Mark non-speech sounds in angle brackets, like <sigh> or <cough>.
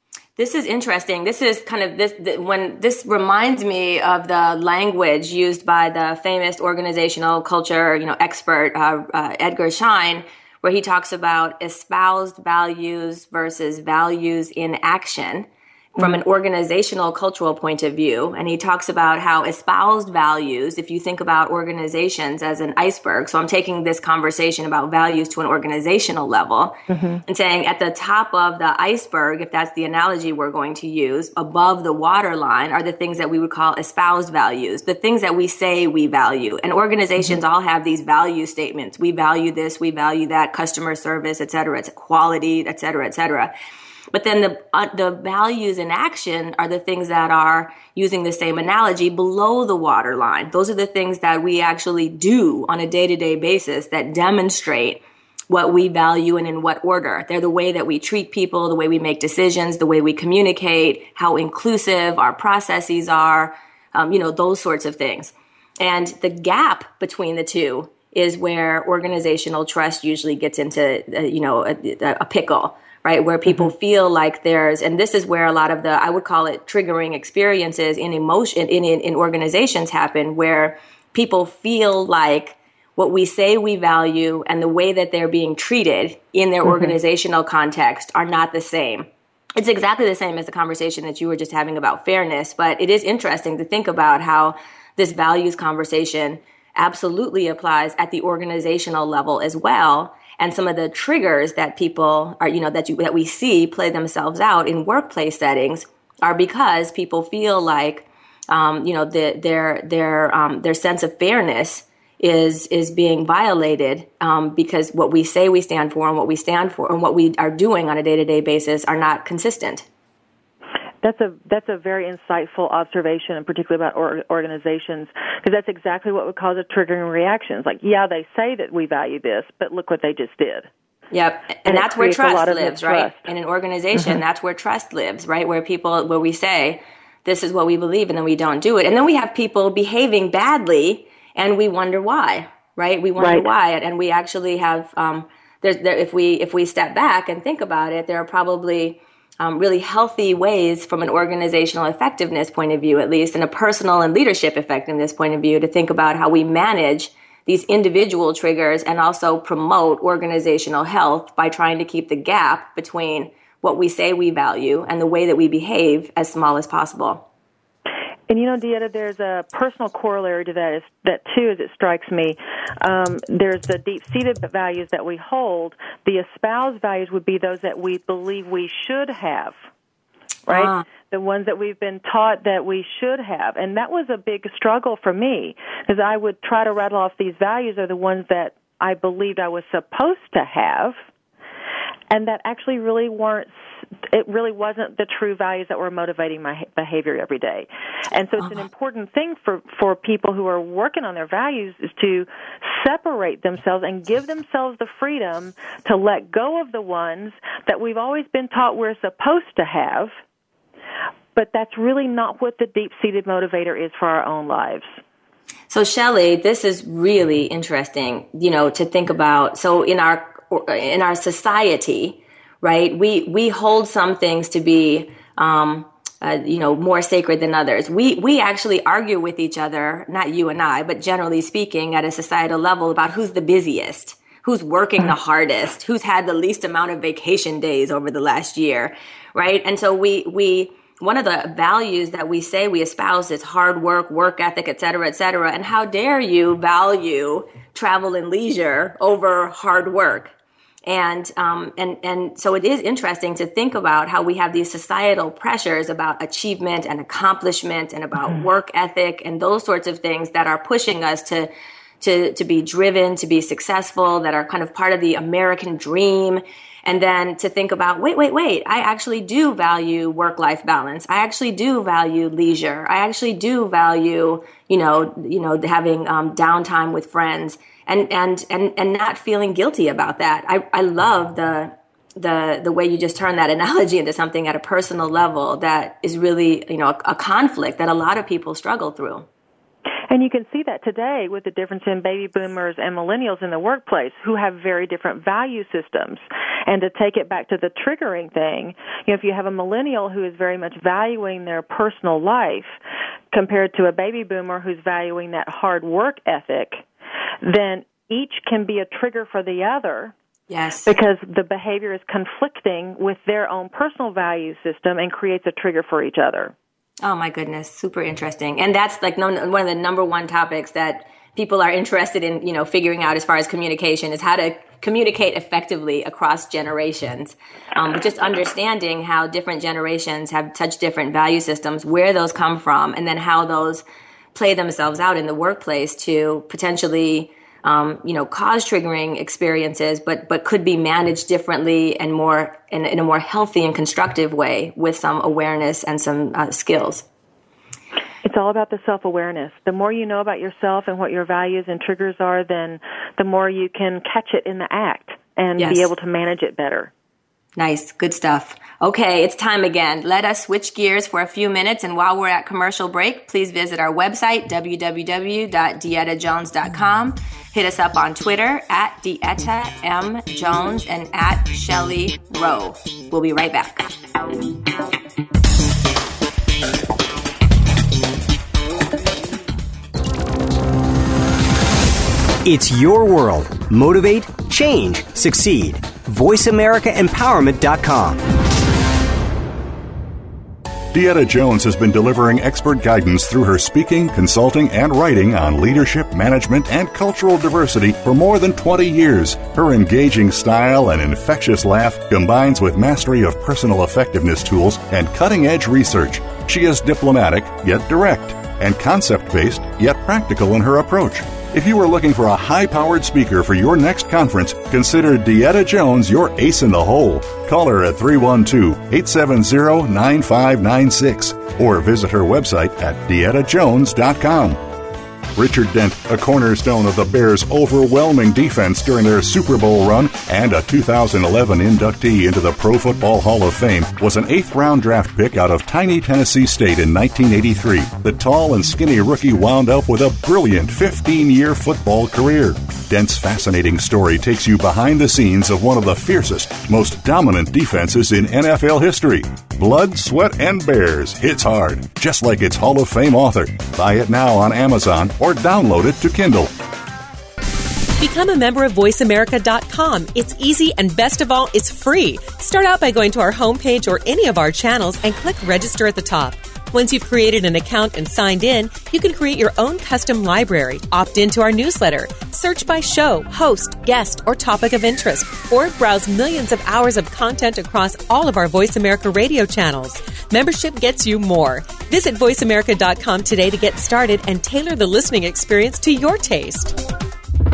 This is interesting. This is kind of this when this reminds me of the language used by the famous organizational culture, you know, expert uh, uh, Edgar Schein, where he talks about espoused values versus values in action from an organizational cultural point of view. And he talks about how espoused values, if you think about organizations as an iceberg, so I'm taking this conversation about values to an organizational level mm-hmm. and saying at the top of the iceberg, if that's the analogy we're going to use, above the waterline are the things that we would call espoused values, the things that we say we value. And organizations mm-hmm. all have these value statements. We value this, we value that, customer service, et cetera, it's quality, et cetera, et cetera. But then the uh, the values in action are the things that are using the same analogy below the waterline. Those are the things that we actually do on a day to day basis that demonstrate what we value and in what order. They're the way that we treat people, the way we make decisions, the way we communicate, how inclusive our processes are, um, you know, those sorts of things. And the gap between the two is where organizational trust usually gets into, uh, you know, a, a pickle right? Where people mm-hmm. feel like there's, and this is where a lot of the, I would call it triggering experiences in emotion, in, in, in organizations happen where people feel like what we say we value and the way that they're being treated in their mm-hmm. organizational context are not the same. It's exactly the same as the conversation that you were just having about fairness, but it is interesting to think about how this values conversation absolutely applies at the organizational level as well and some of the triggers that people are, you know, that you, that we see play themselves out in workplace settings are because people feel like, um, you know, the, their, their, um, their sense of fairness is, is being violated, um, because what we say we stand for and what we stand for and what we are doing on a day to day basis are not consistent. That's a that's a very insightful observation, and particularly about or, organizations, because that's exactly what would cause a triggering reaction. It's like, yeah, they say that we value this, but look what they just did. Yep, and, and that's where trust lives, right? In an organization, mm-hmm. that's where trust lives, right? Where people, where we say, this is what we believe, and then we don't do it, and then we have people behaving badly, and we wonder why, right? We wonder right. why, and we actually have. Um, there's, there, if we if we step back and think about it, there are probably um, really healthy ways from an organizational effectiveness point of view, at least, and a personal and leadership effectiveness point of view to think about how we manage these individual triggers and also promote organizational health by trying to keep the gap between what we say we value and the way that we behave as small as possible. And you know, Deetta, there's a personal corollary to that. Is that too, as it strikes me, um, there's the deep-seated values that we hold. The espoused values would be those that we believe we should have, right? Ah. The ones that we've been taught that we should have, and that was a big struggle for me because I would try to rattle off these values are the ones that I believed I was supposed to have, and that actually really weren't it really wasn't the true values that were motivating my behavior every day. And so it's uh-huh. an important thing for, for people who are working on their values is to separate themselves and give themselves the freedom to let go of the ones that we've always been taught we're supposed to have. But that's really not what the deep seated motivator is for our own lives. So Shelly, this is really interesting, you know, to think about. So in our in our society, right? We we hold some things to be um, uh, you know more sacred than others. We we actually argue with each other, not you and I, but generally speaking, at a societal level, about who's the busiest, who's working the hardest, who's had the least amount of vacation days over the last year, right? And so we we one of the values that we say we espouse is hard work, work ethic, et cetera, et cetera. And how dare you value travel and leisure over hard work? And, um, and, and so it is interesting to think about how we have these societal pressures about achievement and accomplishment and about mm-hmm. work ethic and those sorts of things that are pushing us to, to, to be driven, to be successful, that are kind of part of the American dream. And then to think about, wait, wait, wait, I actually do value work-life balance. I actually do value leisure. I actually do value, you know, you know, having um, downtime with friends and and and and not feeling guilty about that. I I love the the the way you just turn that <laughs> analogy into something at a personal level that is really you know a, a conflict that a lot of people struggle through. And you can see that today with the difference in baby boomers and millennials in the workplace who have very different value systems. And to take it back to the triggering thing, you know, if you have a millennial who is very much valuing their personal life compared to a baby boomer who's valuing that hard work ethic, then each can be a trigger for the other Yes. Because the behavior is conflicting with their own personal value system and creates a trigger for each other. Oh my goodness, super interesting. And that's like one of the number one topics that people are interested in, you know, figuring out as far as communication is how to communicate effectively across generations. Um, but just understanding how different generations have such different value systems, where those come from, and then how those play themselves out in the workplace to potentially um, you know, cause triggering experiences, but but could be managed differently and more in, in a more healthy and constructive way with some awareness and some uh, skills. It's all about the self awareness. The more you know about yourself and what your values and triggers are, then the more you can catch it in the act and yes. be able to manage it better. Nice, good stuff. Okay, it's time again. Let us switch gears for a few minutes, and while we're at commercial break, please visit our website, www.deettajones.com. Hit us up on Twitter at Deetta M. Jones and at Shelly Rowe. We'll be right back. It's your world. Motivate, change, succeed. VoiceAmericaEmpowerment.com. Deetta Jones has been delivering expert guidance through her speaking, consulting, and writing on leadership, management, and cultural diversity for more than 20 years. Her engaging style and infectious laugh combines with mastery of personal effectiveness tools and cutting edge research. She is diplomatic, yet direct, and concept based, yet practical in her approach. If you are looking for a high powered speaker for your next conference, consider Deetta Jones your ace in the hole. Call her at 312 870 9596 or visit her website at deettajones.com. Richard Dent, a cornerstone of the Bears' overwhelming defense during their Super Bowl run and a 2011 inductee into the Pro Football Hall of Fame, was an eighth round draft pick out of tiny Tennessee State in 1983. The tall and skinny rookie wound up with a brilliant 15 year football career. Dent's fascinating story takes you behind the scenes of one of the fiercest, most dominant defenses in NFL history. Blood, Sweat, and Bears hits hard, just like its Hall of Fame author. Buy it now on Amazon or download it to Kindle. Become a member of VoiceAmerica.com. It's easy and best of all, it's free. Start out by going to our homepage or any of our channels and click register at the top. Once you've created an account and signed in, you can create your own custom library, opt into our newsletter, search by show, host, guest, or topic of interest, or browse millions of hours of content across all of our Voice America radio channels. Membership gets you more. Visit voiceamerica.com today to get started and tailor the listening experience to your taste.